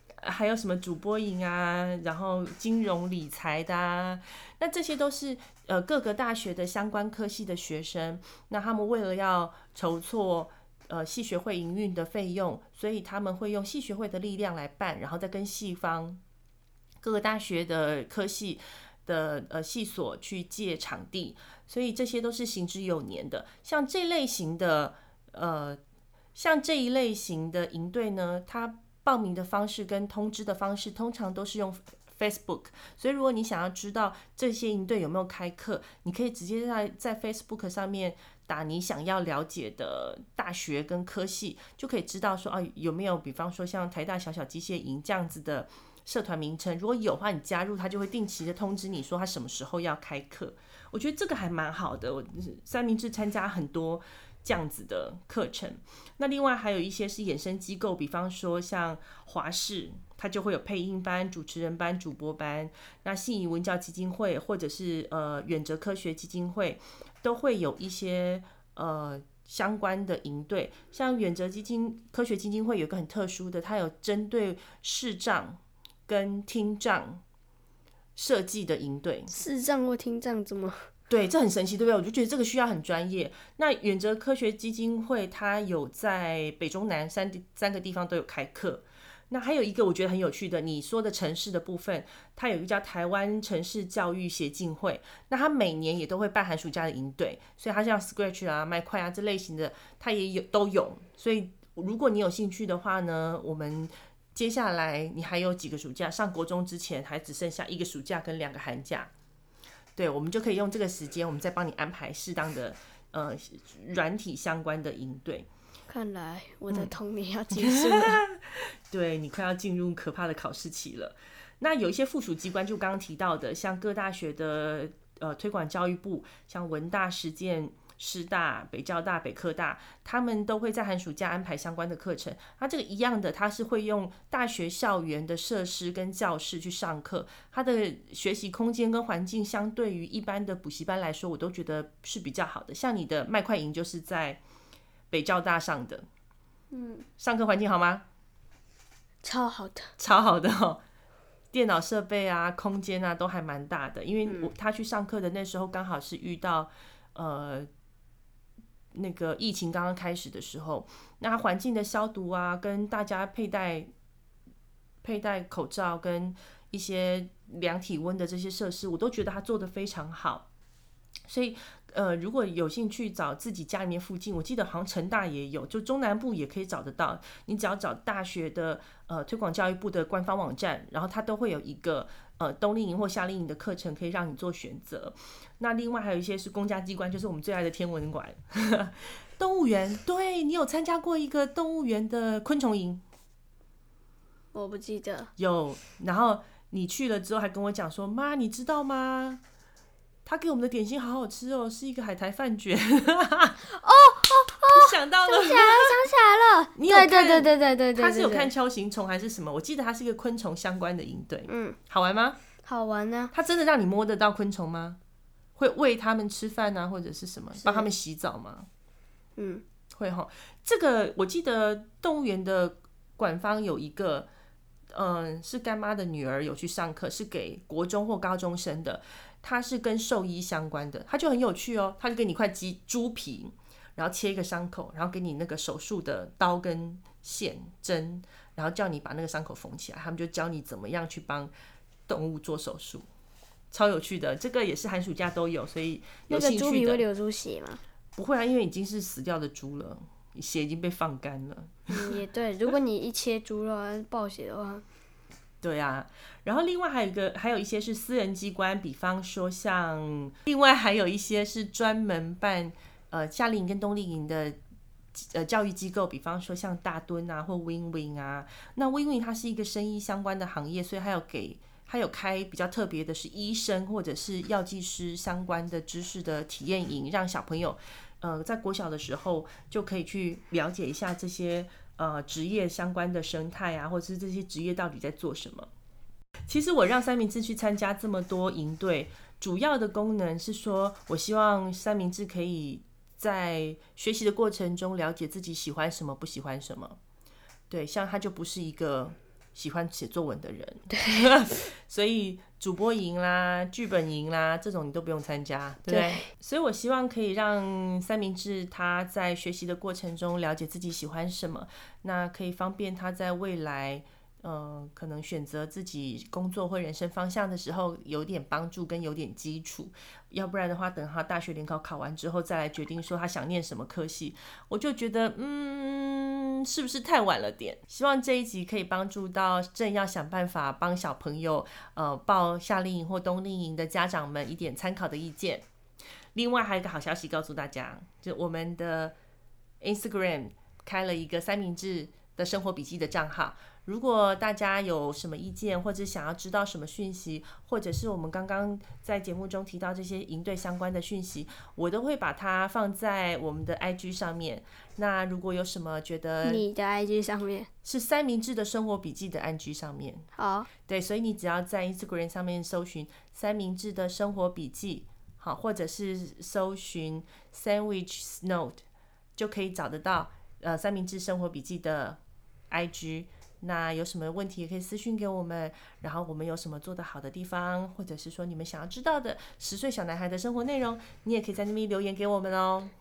还有什么主播营啊，然后金融理财的啊，那这些都是呃各个大学的相关科系的学生，那他们为了要筹措呃系学会营运的费用，所以他们会用系学会的力量来办，然后再跟系方各个大学的科系。的呃系所去借场地，所以这些都是行之有年的。像这类型的呃，像这一类型的营队呢，它报名的方式跟通知的方式，通常都是用 Facebook。所以，如果你想要知道这些营队有没有开课，你可以直接在在 Facebook 上面打你想要了解的大学跟科系，就可以知道说啊有没有，比方说像台大小小机械营这样子的社团名称。如果有的话，你加入它就会定期的通知你说它什么时候要开课。我觉得这个还蛮好的。我三明治参加很多这样子的课程。那另外还有一些是衍生机构，比方说像华视，它就会有配音班、主持人班、主播班。那信宜文教基金会或者是呃远哲科学基金会，都会有一些呃相关的营队。像远哲基金科学基金会有一个很特殊的，它有针对视障跟听障设计的营队。 视障或听障怎么？对，这很神奇，对不对？我就觉得这个需要很专业。那远哲科学基金会，它有在北中南三地三个地方都有开课。那还有一个我觉得很有趣的，你说的城市的部分，它有一个叫台湾城市教育协进会，那它每年也都会办寒暑假的营队，所以它像 Scratch 啊、麦块啊这类型的，它也有都有。所以如果你有兴趣的话呢，我们接下来你还有几个暑假，上国中之前还只剩下一个暑假跟两个寒假，对，我们就可以用这个时间，我们再帮你安排适当的呃软体相关的营队。看来我嗯的童年要结束 了。对你快要进入可怕的考试期了。那有一些附属机关，就刚刚提到的，像各大学的呃推广教育部，像文大、实践、师大、北交大、北科大，他们都会在寒暑假安排相关的课程。那这个一样的，它是会用大学校园的设施跟教室去上课，它的学习空间跟环境相对于一般的补习班来说，我都觉得是比较好的。像你的麦块营就是在北交大上的，嗯，上课环境好吗？超好的， 超好的哦，电脑设备啊、空间啊都还蛮大的。因为我他去上课的那时候刚好是遇到呃那个疫情刚刚开始的时候，那环境的消毒啊，跟大家佩戴佩戴口罩跟一些量体温的这些设施，我都觉得他做的非常好。所以，呃，如果有兴趣找自己家里面附近，我记得好像成大也有，就中南部也可以找得到。你只要找大学的呃推广教育部的官方网站，然后它都会有一个呃冬令营或夏令营的课程可以让你做选择。那另外还有一些是公家机关，就是我们最爱的天文馆、 动物园。对你有参加过一个动物园的昆虫营？我不记得。有，然后你去了之后还跟我讲说：“妈，你知道吗？他给我们的点心好好吃哦，是一个海苔饭卷。” 哦哦哦！想到了，想起来了，想起来了。 你有看对对对对对对对，他是有对看，锹形虫还是什么？我记得它是一个昆虫相关的营队，嗯，好玩吗？好玩呢、它真的让你摸得到昆虫吗？会喂他们吃饭啊，或者是什么，帮他们洗澡吗？嗯，会哈。这个我记得动物园的管方有一个，嗯，是干妈的女儿有去上课，是给国中或高中生的，她是跟兽医相关的，她就很有趣哦，她就给你一块鸡猪皮，然后切一个伤口，然后给你那个手术的刀跟线针，然后叫你把那个伤口缝起来，他们就教你怎么样去帮动物做手术。超有趣的，这个也是寒暑假都有，所以有那个兴猪趣皮的会流出血吗？不会啊，因为已经是死掉的猪了，血已经 被放干了。嗯也对，如果你一切猪肉啊暴血的 话，对啊，然后另外还有一个，还有一些是私人机关，比方说像，另外还有一些是专门办呃夏令营跟冬令营的呃教育机构，比方说像大墩啊或 Win Win 啊，那 Win Win 它是一个生医相关的行业，所以它有给它有开比较特别的是医生或者是药剂师相关的知识的体验营，让小朋友呃在国小的时候就可以去了解一下这些呃职业相关的生态啊，或者是这些职业到底在做什么。其实我让三明治去参加这么多营队，主要的功能是说，我希望三明治可以在学习的过程中了解自己喜欢什么，不喜欢什么。对，像他就不是一个喜欢写作文的人，对， 所以主播营啦、剧本营啦这种你都不用参加，对不对？对所以我希望可以让三明治他在学习的过程中了解自己喜欢什么，那可以方便他在未来。呃，可能选择自己工作或人生方向的时候有点帮助跟有点基础，要不然的话，等他大学联考考完之后再来决定说他想念什么科系，我就觉得嗯，是不是太晚了点？希望这一集可以帮助到正要想办法帮小朋友呃报夏令营或冬令营的家长们一点参考的意见。另外还有一个好消息告诉大家，就我们的 Instagram 开了一个三明治的生活笔记的账号。如果大家有什么意见，或者想要知道什么讯息，或者是我们刚刚在节目中提到这些营队相关的讯息，我都会把它放在我们的 IG 上面。那如果有什么觉得你的 IG 上面是三明治的生活笔记的 IG 上面，好，对，所以你只要在 Instagram 上面搜寻“三明治的生活笔记”，好，或者是搜寻 “sandwich note”，就可以找得到呃三明治生活笔记的 IG。那有什么问题也可以私信给我们，然后我们有什么做得好的地方，或者是说你们想要知道的十岁小男孩的生活内容，你也可以在那边留言给我们哦。